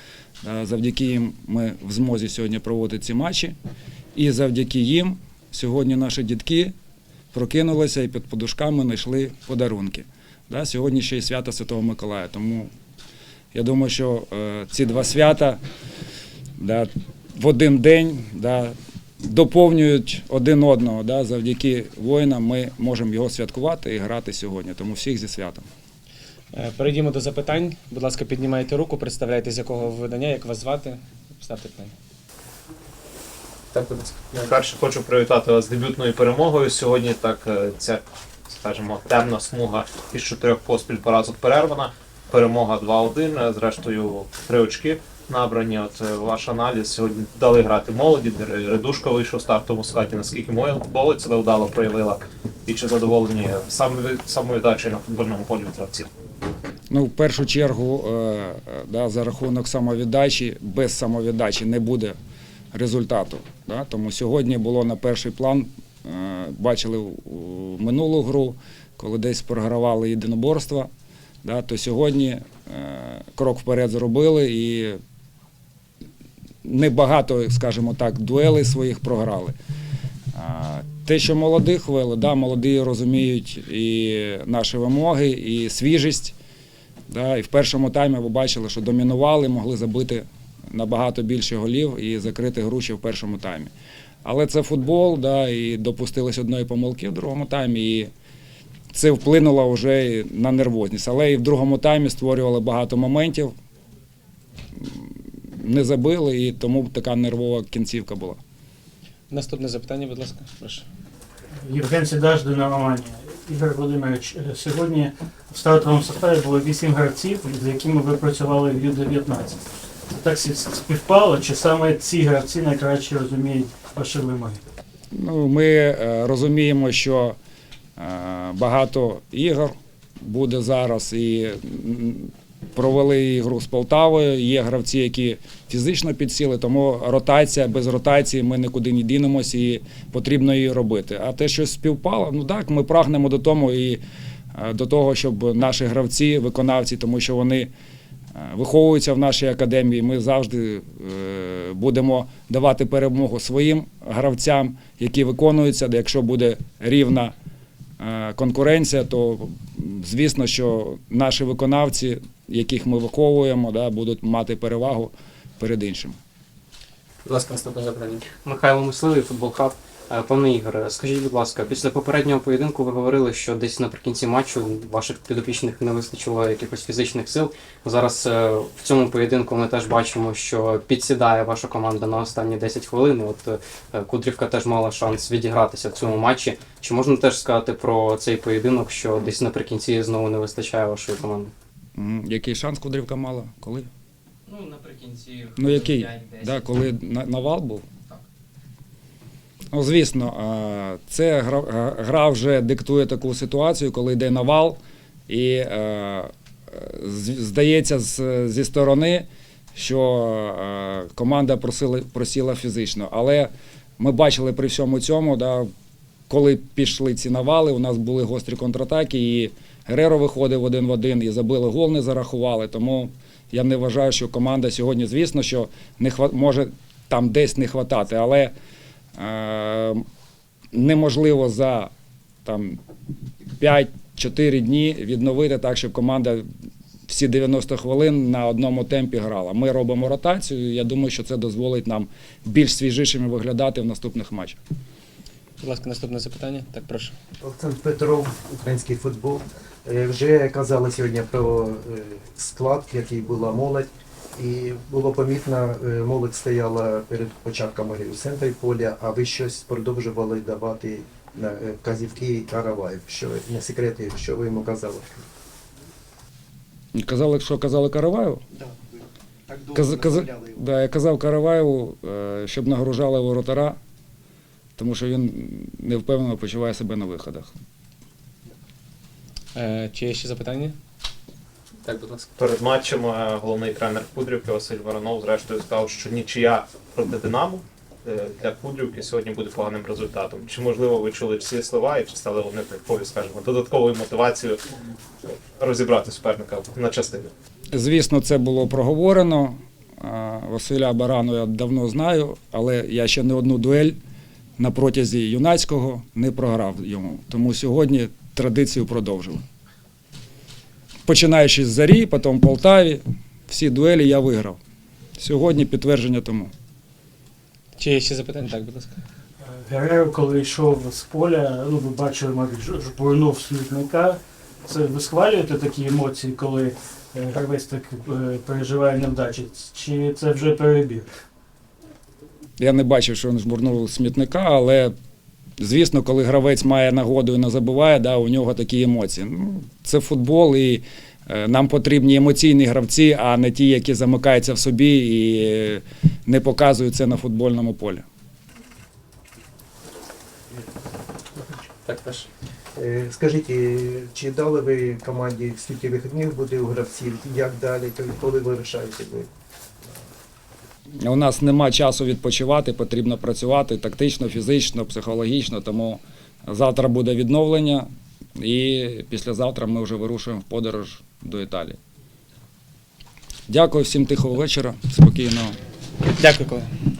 Е, Завдяки їм ми в змозі сьогодні проводити ці матчі. І завдяки їм сьогодні наші дітки прокинулися і під подушками знайшли подарунки. Сьогодні ще й свято Святого Миколая. Тому я думаю, що ці два свята в один день доповнюють один одного. Да, завдяки воїнам ми можемо його святкувати і грати сьогодні. Тому всіх зі святом. Е, Перейдімо до запитань. Будь ласка, піднімайте руку, представляйте, з якого видання, як вас звати. Ставте питання. Так, будь. Перше хочу привітати вас з дебютною перемогою. Сьогодні так е, ця, скажімо, темна смуга із чотирьох поспіль поразок перервана. Перемога 2-1, е, зрештою три очки набрані. От е, ваш аналіз сьогодні дали грати молоді. Редушка вийшов в стартовому складі. Наскільки молодь себе вдало проявила і чи задоволені саме самовіддачею на футбольному полі гравців? Ну, в першу чергу, е, да, за рахунок самовіддачі, без самовіддачі не буде результату. Да? Тому сьогодні було на перший план, е, бачили минулу гру, коли десь програвали єдиноборства, да? то сьогодні крок вперед зробили і небагато, скажімо так, дуелей своїх програли. Те, що молодих вели, да, молоді розуміють і наші вимоги, і свіжість. Да, і в першому таймі ви бачили, що домінували, могли забити набагато більше голів і закрити гру в першому таймі. Але це футбол, да, і допустились одної помилки в другому таймі. І це вплинуло вже на нервозність. Але і в другому таймі створювали багато моментів, не забили, і тому така нервова кінцівка була. Наступне запитання, будь ласка, прошу. Євген Сідаш, Динамоманія. Ігор Володимирович, е, сьогодні в стартовому составі було 8 гравців, з якими ви працювали в Ю-19. Це так співпало, чи саме ці гравці найкраще розуміють ваші вимоги? Ну, ми е, розуміємо, що е, багато ігор буде зараз і м, провели ігру з Полтавою. Є гравці, які фізично підсіли, тому ротація без ротації ми нікуди не дінемося і потрібно її робити. А те, що співпало, ну так, ми прагнемо до тому і е, до того, щоб наші гравці, виконавці, тому що вони е, виховуються в нашій академії. Ми завжди е, будемо давати перемогу своїм гравцям, які виконуються. Якщо буде рівна конкуренція, то звісно, що наші виконавці, яких ми виховуємо, да, будуть мати перевагу перед іншими. Будь ласка, наступне запитання. Михайло Мисливий, футбол. Е, Пане Ігоре, скажіть, будь ласка, після попереднього поєдинку ви говорили, що десь наприкінці матчу ваших підопічних не вистачило якихось фізичних сил. Зараз е, в цьому поєдинку ми теж бачимо, що підсідає ваша команда на останні 10 хвилин. От е, Кудрівка теж мала шанс відігратися в цьому матчі. Чи можна теж сказати про цей поєдинок, що десь наприкінці знову не вистачає вашої команди? Який шанс Кудрівка мала? Коли? Ну, наприкінці. Ну який? Да, коли навал був? Так. Ну, звісно, це гра, гра вже диктує таку ситуацію, коли йде навал, і здається зі сторони, що команда просила, просіла фізично. Але ми бачили при всьому цьому, да, коли пішли ці навали, у нас були гострі контратаки, і Гереро виходив один в один і забили гол, не зарахували. Тому я не вважаю, що команда сьогодні, звісно, що не хва... може там десь не хватати, але е... неможливо за там 5-4 дні відновити так, щоб команда всі 90 хвилин на одному темпі грала. Ми робимо ротацію. Я думаю, що це дозволить нам більш свіжішими виглядати в наступних матчах. Будь ласка, наступне запитання. Так, прошу. Олександр Петров, український футбол. Е, Вже казали сьогодні про е, склад, який була молодь. І було помітно, е, молодь стояла перед початком гри у центрі поля, а ви щось продовжували давати на вказівки Караваєв. Що не секрети, що ви йому казали? Казали, що казали Караваєву? Так Каз, каз, да, я казав Караваєву, щоб нагружали воротара, тому що він невпевнено почуває себе на виходах. Е, чи є ще запитання? Так, будь ласка. Перед матчем е, головний тренер Кудрівки Василь Воронов зрештою сказав, що нічия проти Динамо е, для Кудрівки сьогодні буде поганим результатом? Чи можливо ви чули всі слова і чи стали вони такою, скажімо, додатковою мотивацією розібрати суперника на частини? Звісно, це було проговорено. А, Василя Барану я давно знаю, але я ще не одну дуель на протязі юнацького не програв йому. Тому сьогодні традицію продовжили. Починаючи з Зарі, потім Полтаві, всі дуелі я виграв. Сьогодні підтвердження тому. Чи є ще запитання? Так, будь ласка. Гереро, коли йшов з поля, ну ви бачили, мабуть, жбурнув смітника. Це ви схвалюєте такі емоції, коли е, гравець так е, переживає невдачі? Чи це вже перебір? Я не бачив, що він жбурнув смітника, але звісно, коли гравець має нагоду і не забуває, да, у нього такі емоції. Ну, це футбол, і е, нам потрібні емоційні гравці, а не ті, які замикаються в собі і не показують це на футбольному полі. Так теж. Е, Скажіть, е, чи дали ви команді стільки вихідних буде у гравців? Як далі? Коли ви вирішаєте ви? У нас нема часу відпочивати, потрібно працювати тактично, фізично, психологічно. Тому завтра буде відновлення, і післязавтра ми вже вирушуємо в подорож до Італії. Дякую всім тихого вечора. Спокійного. Дякую, колеги.